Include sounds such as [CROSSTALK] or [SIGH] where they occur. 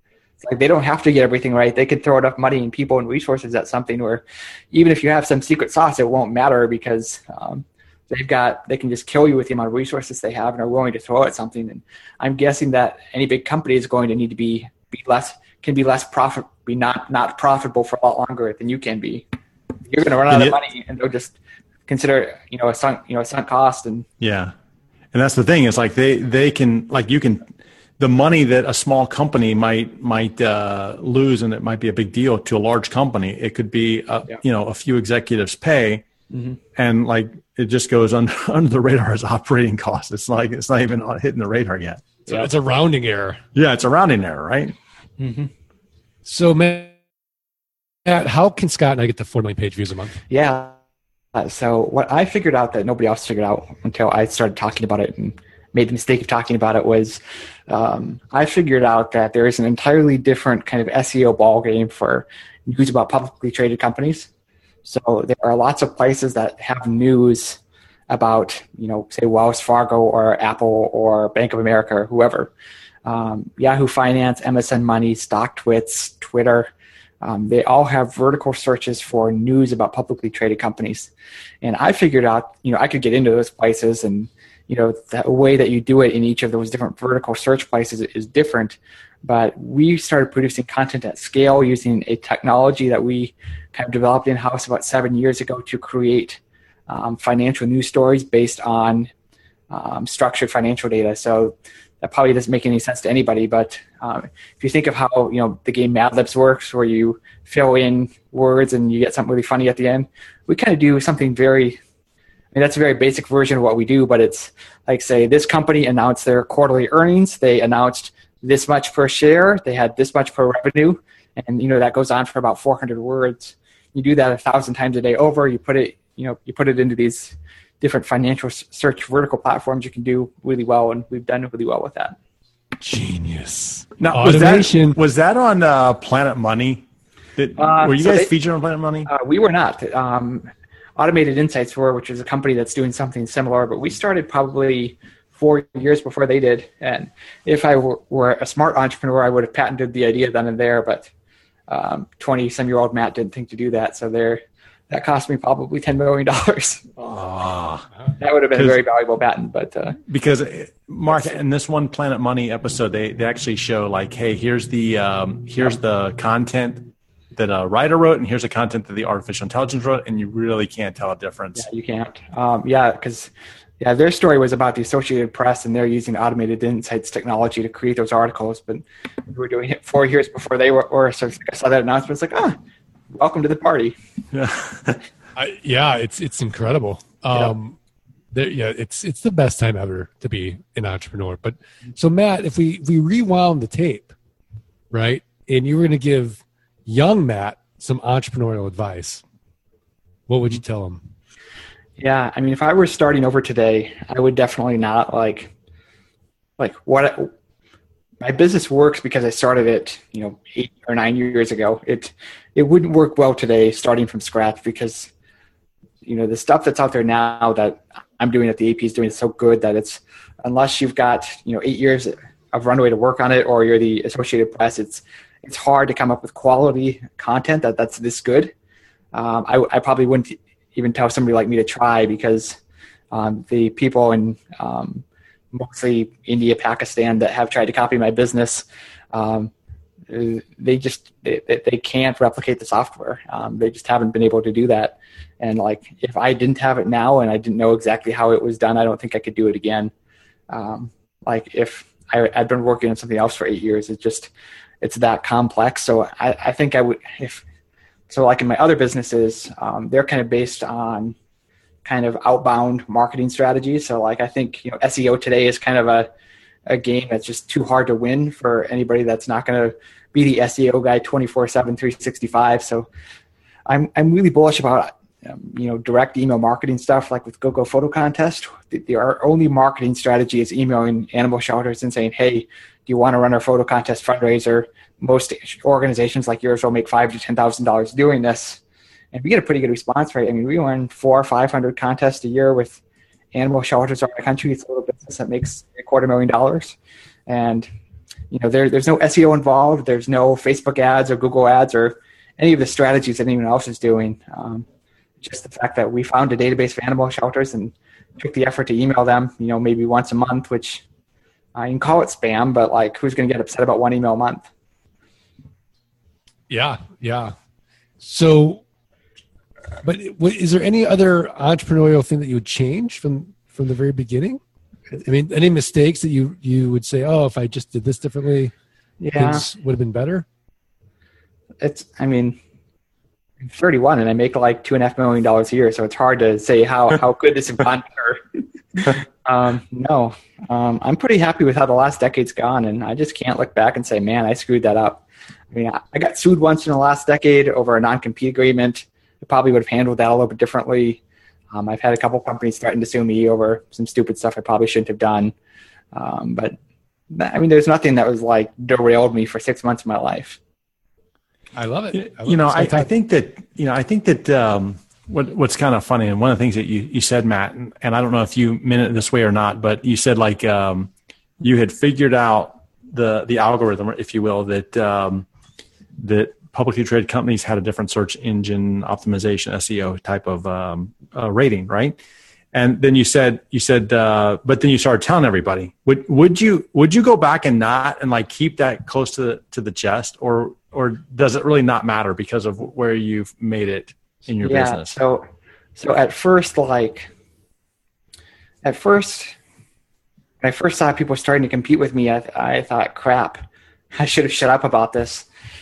It's like they don't have to get everything right. They could throw enough money and people and resources at something where even if you have some secret sauce, it won't matter because um, they've got they can just kill you with the amount of resources they have and are willing to throw at something. And I'm guessing that any big company is going to need to be be less can be less profit be not not profitable for a lot longer than you can be. You're going to run out of money and they'll just consider you know a sunk you know a sunk cost and yeah. And that's the thing. It's like they they can like you can the money that a small company might might uh, lose, and it might be a big deal to a large company. It could be a, yeah. you know a few executives pay, mm-hmm. and like it just goes under [LAUGHS] under the radar as operating costs. It's like it's not even hitting the radar yet. So yeah. it's a rounding error. Yeah, it's a rounding error, right? Mm-hmm. So, Matt, how can Scott and I get the four million page views a month? Yeah. Uh, so what I figured out that nobody else figured out until I started talking about it and made the mistake of talking about it was um, I figured out that there is an entirely different kind of SEO ball game for news about publicly traded companies. So there are lots of places that have news about, you know, say Wells Fargo or Apple or Bank of America or whoever. Um, Yahoo Finance, MSN Money, StockTwits, Twitter. Um, they all have vertical searches for news about publicly traded companies. And I figured out, you know, I could get into those places and you know the way that you do it in each of those different vertical search places is different but we started producing content at scale using a technology that we kind of developed in house about seven years ago to create um, financial news stories based on um, structured financial data so that probably doesn't make any sense to anybody but um, if you think of how you know the game mad libs works where you fill in words and you get something really funny at the end we kind of do something very I mean, that's a very basic version of what we do, but it's like, say, this company announced their quarterly earnings. They announced this much per share. They had this much per revenue. And, you know, that goes on for about 400 words. You do that a thousand times a day over. You put it, you know, you put it into these different financial search vertical platforms. You can do really well. And we've done really well with that. Genius. Now, Automation. was that, was that on uh, Planet Money? Did, uh, were you so guys they, featured on Planet Money? Uh, we were not. Um, Automated Insights were, which is a company that's doing something similar, but we started probably four years before they did. And if I were, were a smart entrepreneur, I would have patented the idea then and there. But twenty um, some year old Matt didn't think to do that, so there that cost me probably ten million dollars. [LAUGHS] Oh, that would have been a very valuable patent. But uh, because uh, Mark, in this one Planet Money episode, they they actually show like, hey, here's the um, here's the content that a writer wrote, and here's the content that the artificial intelligence wrote, and you really can't tell a difference. Yeah, you can't. Um, yeah, because yeah, their story was about the Associated Press, and they're using automated insights technology to create those articles. But we were doing it four years before they were. Or so I saw that announcement. It's like, ah, welcome to the party. Yeah, [LAUGHS] I, yeah, it's it's incredible. Um, there, yeah, it's it's the best time ever to be an entrepreneur. But so Matt, if we if we rewound the tape, right? and you were going to give young Matt some entrepreneurial advice, what would you tell him? Yeah, I mean, if I were starting over today, I would definitely not like, like what my business works because I started it, you know, eight or nine years ago. It it wouldn't work well today starting from scratch because, you know, the stuff that's out there now that I'm doing that the AP is doing is so good that it's unless you've got you know eight years of runway to work on it or you're the Associated Press, it's it's hard to come up with quality content that that's this good. Um, I, I probably wouldn't even tell somebody like me to try because um, the people in um, mostly India, Pakistan that have tried to copy my business, um, they just they, they can't replicate the software. Um, they just haven't been able to do that. And like if I didn't have it now and I didn't know exactly how it was done, I don't think I could do it again. Um, like if I, had been working on something else for eight years, it just it's that complex. So I, I think I would if so like in my other businesses, um, they're kind of based on kind of outbound marketing strategies. So like I think you know SEO today is kind of a a game that's just too hard to win for anybody that's not going to be the SEO guy 24/7 365. So I'm I'm really bullish about um, you know direct email marketing stuff like with GoGo Photo Contest. The, the, our only marketing strategy is emailing animal shelters and saying, "Hey, do you want to run our photo contest fundraiser?" Most organizations like yours will make five to ten thousand dollars doing this and we get a pretty good response rate. I mean, we run four or five hundred contests a year with animal shelters around the country. It's a little business that makes a quarter million dollars, and you know, there, there's no SEO involved. There's no Facebook ads or Google ads or any of the strategies that anyone else is doing. Um, just the fact that we found a database of animal shelters and took the effort to email them, you know, maybe once a month, which I can call it spam, but like, who's going to get upset about one email a month? Yeah, yeah. So but is there any other entrepreneurial thing that you would change from from the very beginning? I mean, any mistakes that you you would say, oh, if I just did this differently, yeah. things would have been better. It's, I mean, I'm 31 and I make like two and a half million dollars a year, so it's hard to say how [LAUGHS] how good this gone [LAUGHS] um, no, um, I'm pretty happy with how the last decade's gone, and I just can't look back and say, man, I screwed that up. I mean, I got sued once in the last decade over a non-compete agreement. I probably would have handled that a little bit differently. Um, I've had a couple companies threaten to sue me over some stupid stuff I probably shouldn't have done. Um, but I mean, there's nothing that was like derailed me for six months of my life. I love it. I love you know, I, I, think that you know, I think that um, what what's kind of funny, and one of the things that you you said, Matt, and, and I don't know if you meant it this way or not, but you said like um, you had figured out the the algorithm, if you will, that um, that publicly traded companies had a different search engine optimization SEO type of um, uh, rating, right? And then you said you said, uh, but then you started telling everybody. Would would you would you go back and not and like keep that close to the, to the chest, or or does it really not matter because of where you've made it in your yeah, business? So so at first, like at first, when I first saw people starting to compete with me, I, I thought, crap, I should have shut up about this.